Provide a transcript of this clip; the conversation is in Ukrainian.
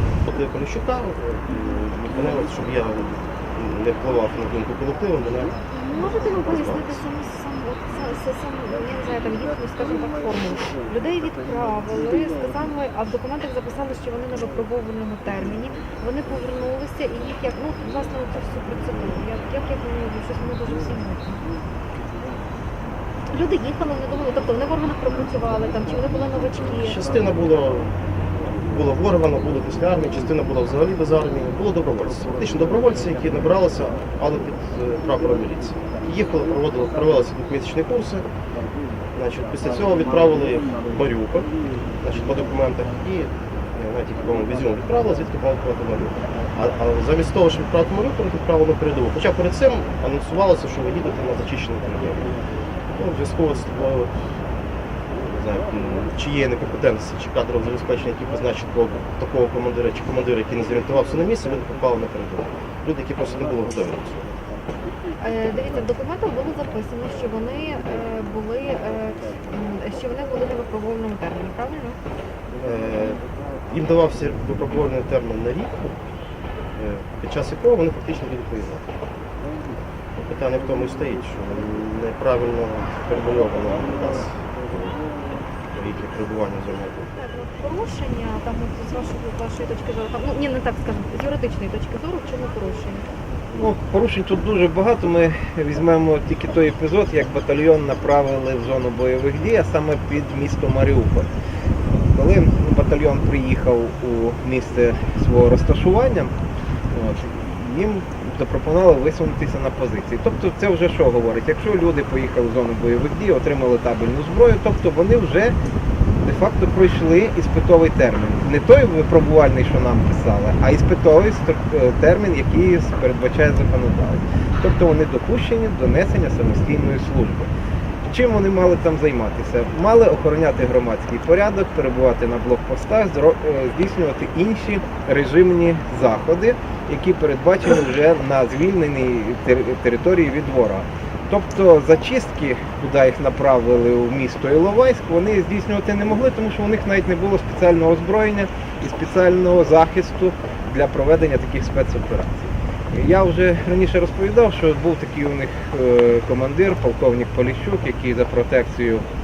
І зупинили, щоб я не впливав на думку колективу, мене Можете ви пояснити саму саму от са- са- я не знаю, там їхню, скажімо так, формулу. Людей відправили, сказали, а в документах записали, що вони на випробованому терміні. Вони повернулися і їх як, ну, власне, цю всю процедуру. Як, як, як вони щось не дуже всі. Люди їхали, вони думали, тобто вони в органах пропрацювали там, чи вони були новачки. Частина була, була ворвана, була після армії, частина була взагалі без армії. Було добровольці. Фактично добровольці, які набиралися, але під е, прапором міліції. Їхали, проводили, провелися двохмісячні курси. Значить, після цього відправили їх в Маріуполь значить, по документах і е, навіть їх, по-моєму, в відправили, звідки відправити Маріуполь. А, а замість того, щоб відправити Маріуполь, відправили на передову. Хоча перед цим анонсувалося, що ви їдете на зачищену територію. Ну, в зв'язку з такою не знаю, м, чи є некомпетентності, чи кадрове забезпечення, які призначить такого, командира, чи командира, який не зорієнтувався на місці, він попав на передову. Люди, які просто не були готові до цього. Е, Дивіться, в документах було записано, що вони е, були е, що вони були на випробованому терміні, правильно? Їм давався випробувальний термін на рік, під час якого вони фактично. Ну, Питання в тому і стоїть, що неправильно перебульовано наказ про перебування Так, ну, порушення там от, з вашої вашої точки зору, там ну ні, не так скажемо, з юридичної точки зору, в чому порушення? Ну, порушень тут дуже багато. Ми візьмемо тільки той епізод, як батальйон направили в зону бойових дій, а саме під місто Маріуполь. Коли батальйон приїхав у місце свого розташування, от, їм запропонували висунутися на позиції. Тобто це вже що говорить? Якщо люди поїхали в зону бойових дій, отримали табельну зброю, тобто вони вже де-факто пройшли іспитовий термін. Не той випробувальний, що нам писали, а іспитовий е, термін, який передбачає законодавець. Тобто вони допущені до несення самостійної служби. Чим вони мали там займатися? Мали охороняти громадський порядок, перебувати на блокпостах, е, здійснювати інші режимні заходи, які передбачені вже на звільненій території від ворога. Тобто зачистки, куди їх направили у місто Іловайськ, вони здійснювати не могли, тому що у них навіть не було спеціального озброєння і спеціального захисту для проведення таких спецоперацій. Я вже раніше розповідав, що був такий у них е, командир, полковник Поліщук, який за протекцією